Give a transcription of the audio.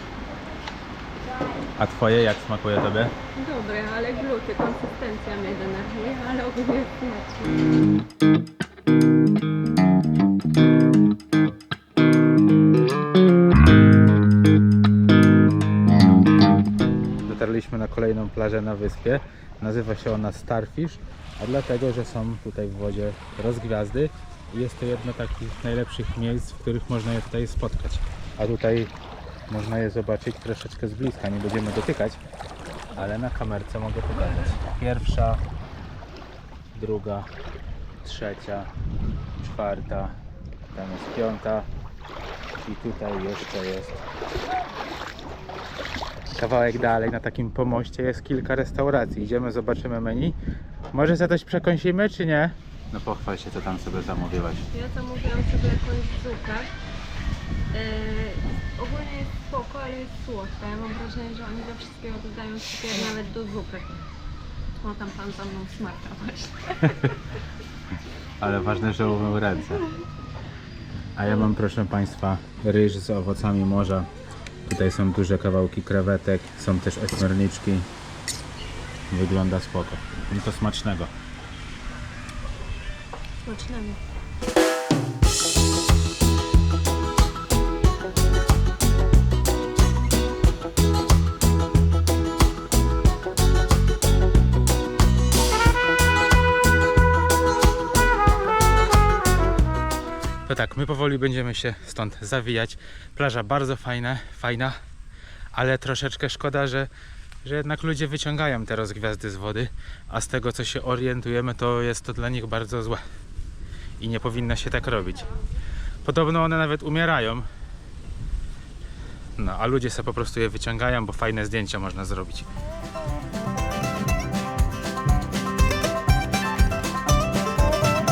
A twoje jak smakuje tobie? Dobre, ale gluty, konsystencja mnie denerwuje, ale ogólnie. Dotarliśmy na kolejną plażę na wyspie. Nazywa się ona Starfish, a dlatego, że są tutaj w wodzie rozgwiazdy jest to jedno z takich najlepszych miejsc, w których można je tutaj spotkać. A tutaj można je zobaczyć troszeczkę z bliska, nie będziemy dotykać, ale na kamerce mogę pokazać. Pierwsza, druga, trzecia, czwarta, tam jest piąta i tutaj jeszcze jest Kawałek dalej na takim pomoście jest kilka restauracji. Idziemy, zobaczymy menu. Może za coś przekąsimy, czy nie? No pochwal się, co tam sobie zamówiłaś. Ja zamówiłam sobie jakąś zupę. Yy, ogólnie jest spoko, ale jest słodka. Ja mam wrażenie, że oni do wszystkiego dodają cukier nawet do zupy. O, tam pan za mną smarka właśnie. Ale ważne, że umył ręce. A ja mam, proszę Państwa, ryż z owocami morza. Tutaj są duże kawałki krewetek, są też ośmiorniczki. Wygląda spoko. No to smacznego. Zaczynamy. To tak, my powoli będziemy się stąd zawijać. Plaża bardzo fajna, fajna, ale troszeczkę szkoda, że, że jednak ludzie wyciągają te rozgwiazdy z wody, a z tego co się orientujemy, to jest to dla nich bardzo złe. I nie powinno się tak robić. Podobno one nawet umierają. No, a ludzie sobie po prostu je wyciągają, bo fajne zdjęcia można zrobić.